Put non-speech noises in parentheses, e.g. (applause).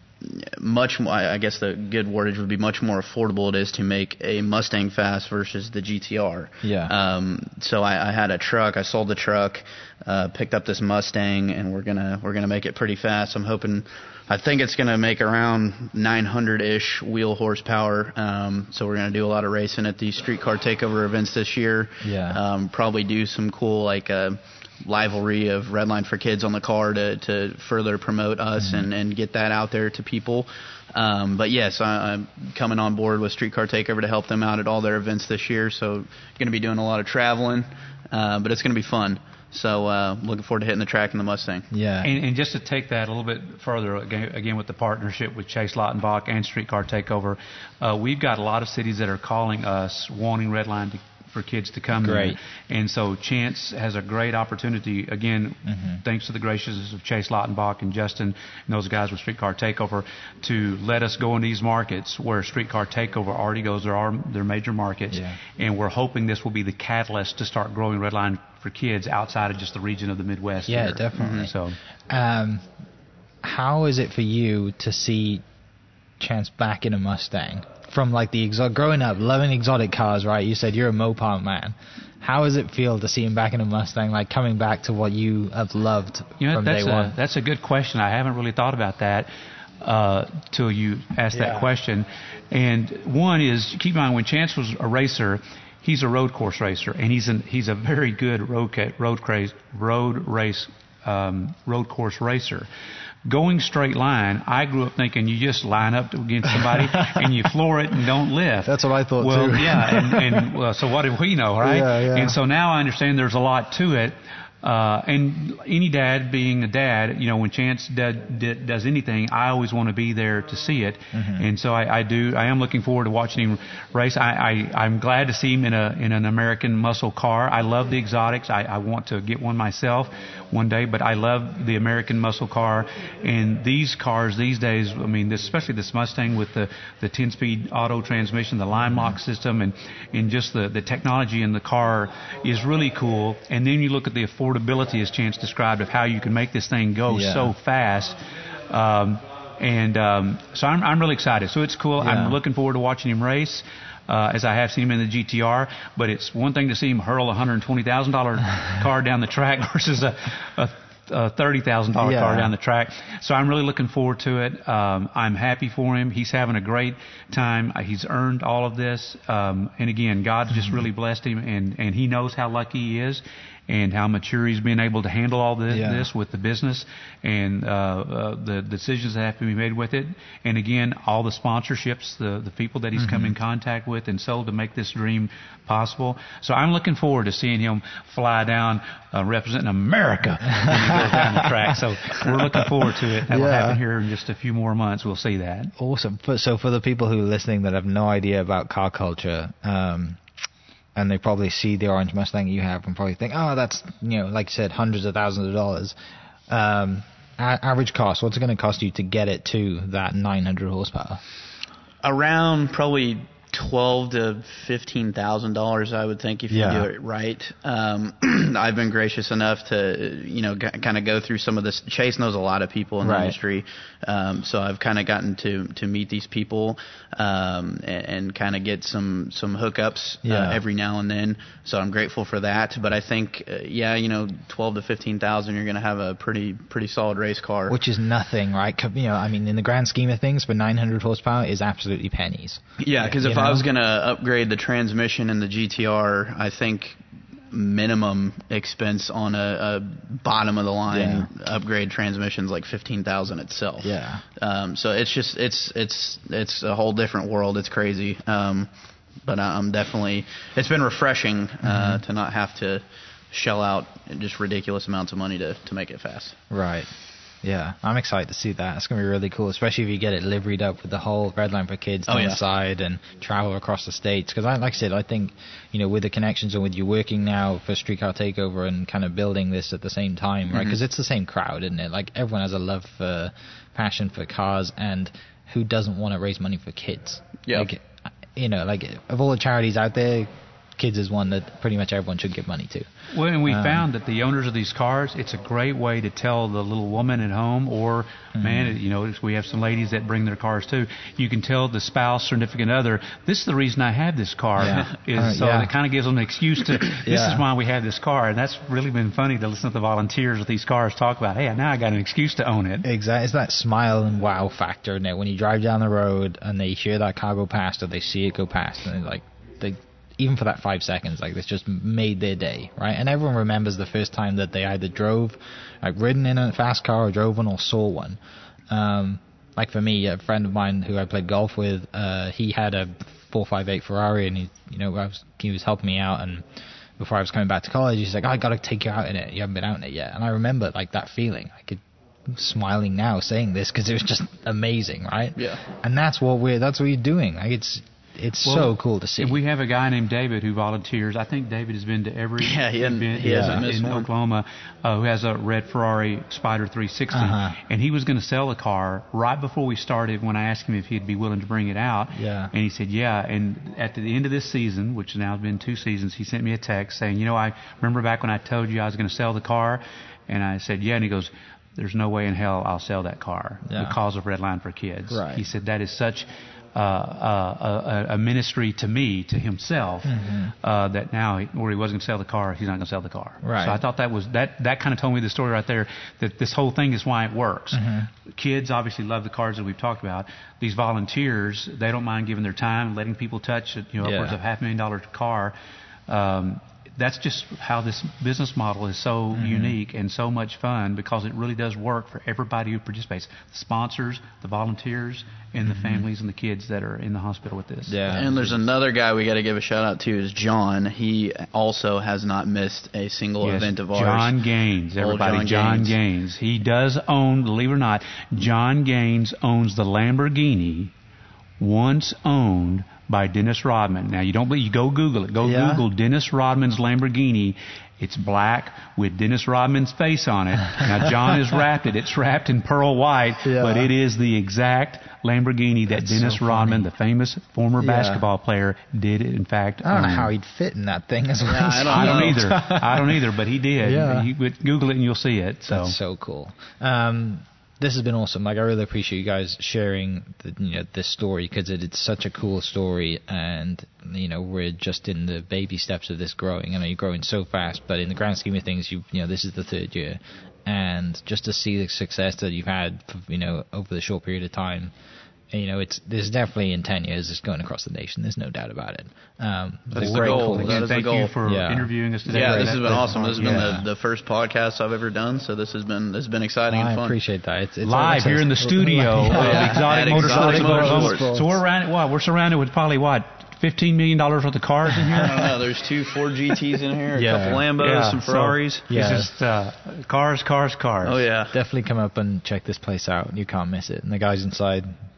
much more, I I guess the good wordage would be much more affordable it is to make a Mustang Fast versus the GTR. Yeah. Um, so I, I had a truck. I sold the truck, uh, picked up this Mustang, and we're gonna we're gonna make it pretty fast. I'm hoping. I think it's gonna make around 900-ish wheel horsepower. Um, so we're gonna do a lot of racing at these streetcar takeover events this year. Yeah. Um, probably do some cool like. Uh, Livery of Redline for Kids on the car to, to further promote us Mm-hmm. and, and get that out there to people. Um, but yes, I, I'm coming on board with Streetcar Takeover to help them out at all their events this year. So going to be doing a lot of traveling, uh, but it's going to be fun. So uh, looking forward to hitting the track in the Mustang. yeah. And, and just to take that a little bit further, again, again with the partnership with Chase Lautenbach and Streetcar Takeover, uh, we've got a lot of cities that are calling us wanting Redline to, for kids to come Great. there. And so Chance has a great opportunity, again, thanks to the graciousness of Chase Lautenbach and Justin and those guys with Streetcar Takeover, to let us go in these markets where Streetcar Takeover already goes. There are their major markets. Yeah. And we're hoping this will be the catalyst to start growing Redline for kids outside of just the region of the Midwest. Yeah, here. definitely. So. Um, how is it for you to see Chance back in a Mustang from like the exo- growing up loving exotic cars? Right, you said you're a Mopar man. How does it feel to see him back in a Mustang, like coming back to what you have loved You know, from that's day a, one? that's a good question. I haven't really thought about that uh, till you asked Yeah. that question. And one is keep in mind when Chance was a racer, he's a road course racer, and he's an, he's a very good road road craze, road race um, road course racer. Going straight line, I grew up thinking you just line up against somebody (laughs) and you floor it and don't lift. That's what I thought well, too. yeah, and, and well, so what do we know, right? (laughs) Yeah, yeah. And so now I understand there's a lot to it. Uh, and any dad being a dad, you know, when Chance did, does anything, I always want to be there to see it. Mm-hmm. And so I, I do. I am looking forward to watching him race. I, I I'm glad to see him in a in an American muscle car. I love the exotics. I, I want to get one myself one day, but I love the American muscle car. And these cars these days, I mean, this, especially this Mustang with the the 10-speed auto transmission, the line lock system, and and just the the technology in the car is really cool. And then you look at the affordability, as Chance described, of how you can make this thing go Yeah. so fast. Um, and um, so I'm, I'm really excited. So it's cool. Yeah. I'm looking forward to watching him race. Uh, as I have seen him in the GTR, but it's one thing to see him hurl a hundred twenty thousand dollar (laughs) car down the track versus a, a, a thirty thousand dollar Yeah. car down the track. So I'm really looking forward to it. Um, I'm happy for him. He's having a great time. Uh, He's earned all of this. Um, and again, God's just really blessed him, and and he knows how lucky he is. And how mature he's been able to handle all this, Yeah. this with the business and uh, uh, the decisions that have to be made with it. And again, all the sponsorships, the the people that he's come in contact with, and sold to make this dream possible. So I'm looking forward to seeing him fly down uh, representing America when he goes down the (laughs) track. So we're looking forward to it. That will Yeah. happen here in just a few more months. We'll see that. Awesome. So for the people who are listening that have no idea about car culture, um, and they probably see the orange Mustang you have and probably think, oh, that's you know, like you said, hundreds of thousands of dollars. Um, a- average cost. What's it going to cost you to get it to that 900 horsepower? around probably twelve to fifteen thousand dollars, I would think, if Yeah. you do it right. Um, (clears throat) I've been gracious enough to, you know, g- kind of go through some of this. Chase knows a lot of people in Right. the industry, um, so I've kind of gotten to to meet these people um, and, and kind of get some some hookups Yeah. uh, every now and then. So I'm grateful for that. But I think, uh, yeah, you know, twelve to fifteen thousand, you're going to have a pretty pretty solid race car. Which is nothing, right? You know, I mean, in the grand scheme of things, for 900 horsepower is absolutely pennies. Yeah, because if know? I was going to upgrade the transmission in the GTR, I think minimum expense on a, a bottom of the line upgrade transmission's like fifteen thousand itself. Yeah. Um, so it's just it's it's it's a whole different world. It's crazy. Um, but I'm definitely it's been refreshing uh, to not have to shell out just ridiculous amounts of money to to make it fast. Right. Yeah, I'm excited to see that. It's going to be really cool, especially if you get it liveried up with the whole Redline for Kids Oh, on yeah. the side and travel across the states. Because, I, like I said, I think, you know, with the connections and with you working now for Streetcar Takeover and kind of building this at the same time, right? Mm-hmm. Because it's the same crowd, isn't it? Like, everyone has a love for, passion for cars, and who doesn't want to raise money for kids? Yeah. Like, you know, like, of all the charities out there, kids is one that pretty much everyone should give money to. Well, and we Um, found that the owners of these cars, it's a great way to tell the little woman at home, or Mm-hmm. man, you know, we have some ladies that bring their cars too. You can tell the spouse, significant other, this is the reason I have this car. Yeah. (laughs) Is Uh, so yeah. it kind of gives them an excuse to. (coughs) This Yeah. is why we have this car, and that's really been funny to listen to the volunteers with these cars talk about. Hey, now I got an excuse to own it. Exactly. It's that smile and wow factor it. When you drive down the road and they hear that car go past or they see it go past, and they're like, they, even for that five seconds, like this just made their day, right? And everyone remembers the first time that they either drove, like ridden in a fast car or drove one or saw one. Um, like for me, a friend of mine who I played golf with, uh, he had a 458 Ferrari, and he, you know, I was, he was helping me out, and before I was coming back to college, he's like, I got to take you out in it. You haven't been out in it yet, and I remember like that feeling. I could smiling now saying this because it was just amazing, right? Yeah. And that's what we're that's what you're doing. Like it's it's Well, so cool to see. We have a guy named David who volunteers. I think David has been to every (laughs) Yeah, he event he hasn't in, in one. Oklahoma uh, who has a red Ferrari Spider 360. Uh-huh. And he was going to sell the car right before we started when I asked him if he'd be willing to bring it out. Yeah. And he said, yeah. And at the end of this season, which now has been two seasons, he sent me a text saying, you know, I remember back when I told you I was going to sell the car? And I said, yeah. And he goes, there's no way in hell I'll sell that car Yeah. because of Redline for Kids. Right. He said that is such uh, uh, a, a ministry to me, to himself, uh, that now he, where he wasn't going to sell the car, he's not going to sell the car. Right. So I thought that was that that kind of told me the story right there that this whole thing is why it works. Kids obviously love the cars that we've talked about. These volunteers, they don't mind giving their time, letting people touch, you know, Yeah. upwards of half a million dollar car. Um, that's just how this business model is so mm-hmm. unique and so much fun because it really does work for everybody who participates the sponsors, the volunteers, and the mm-hmm. families and the kids that are in the hospital with this. yeah. And there's another guy we got to give a shout out to is John. He also has not missed a single Yes, event of ours. John Gaines, Old everybody. John John, Gaines. Gaines. He does own, believe it or not, John Gaines owns the Lamborghini once owned by Dennis Rodman. Now you don't believe, you go Google it. Go Yeah. Google Dennis Rodman's Lamborghini. It's black with Dennis Rodman's face on it. Now John has wrapped it. It's wrapped in pearl white, Yeah. but it is the exact Lamborghini that That's Dennis so Rodman, the famous former Yeah. basketball player, did in fact I don't know how he'd fit in that thing as well. Yeah, I don't I don't either. (laughs) I don't either, but he did. Yeah. You, Google it and you'll see it. So, That's so cool. Um, this has been awesome. Like I really appreciate you guys sharing the, you know this story because it, it's such a cool story, and you know we're just in the baby steps of this growing. I know you're growing so fast, but in the grand scheme of things, you you know this is the third year, and just to see the success that you've had, you know, over the short period of time. You know, it's there's definitely in ten years it's going across the nation. There's no doubt about it. Um, That's the goal. calling. That Again, the thank goal. you for Yeah. interviewing us today. Yeah, this has been awesome. This has been Yeah. the, the first podcast I've ever done, so this has been this has been exciting and fun. I appreciate that. It's, it's live here in the studio Yeah. of (laughs) Yeah. Exotic At Motorsports. Exotic Oklahoma. Motorsports. So we're around. What? We're surrounded with probably what? Fifteen million dollars worth of cars in (laughs) I here. don't know. There's two Ford GTS in here, a couple Lambos, Yeah, some so- Ferraris. Yeah. It's just uh, cars, cars, cars. Oh yeah. Definitely come up and check this place out. You can't miss it. And the guys inside,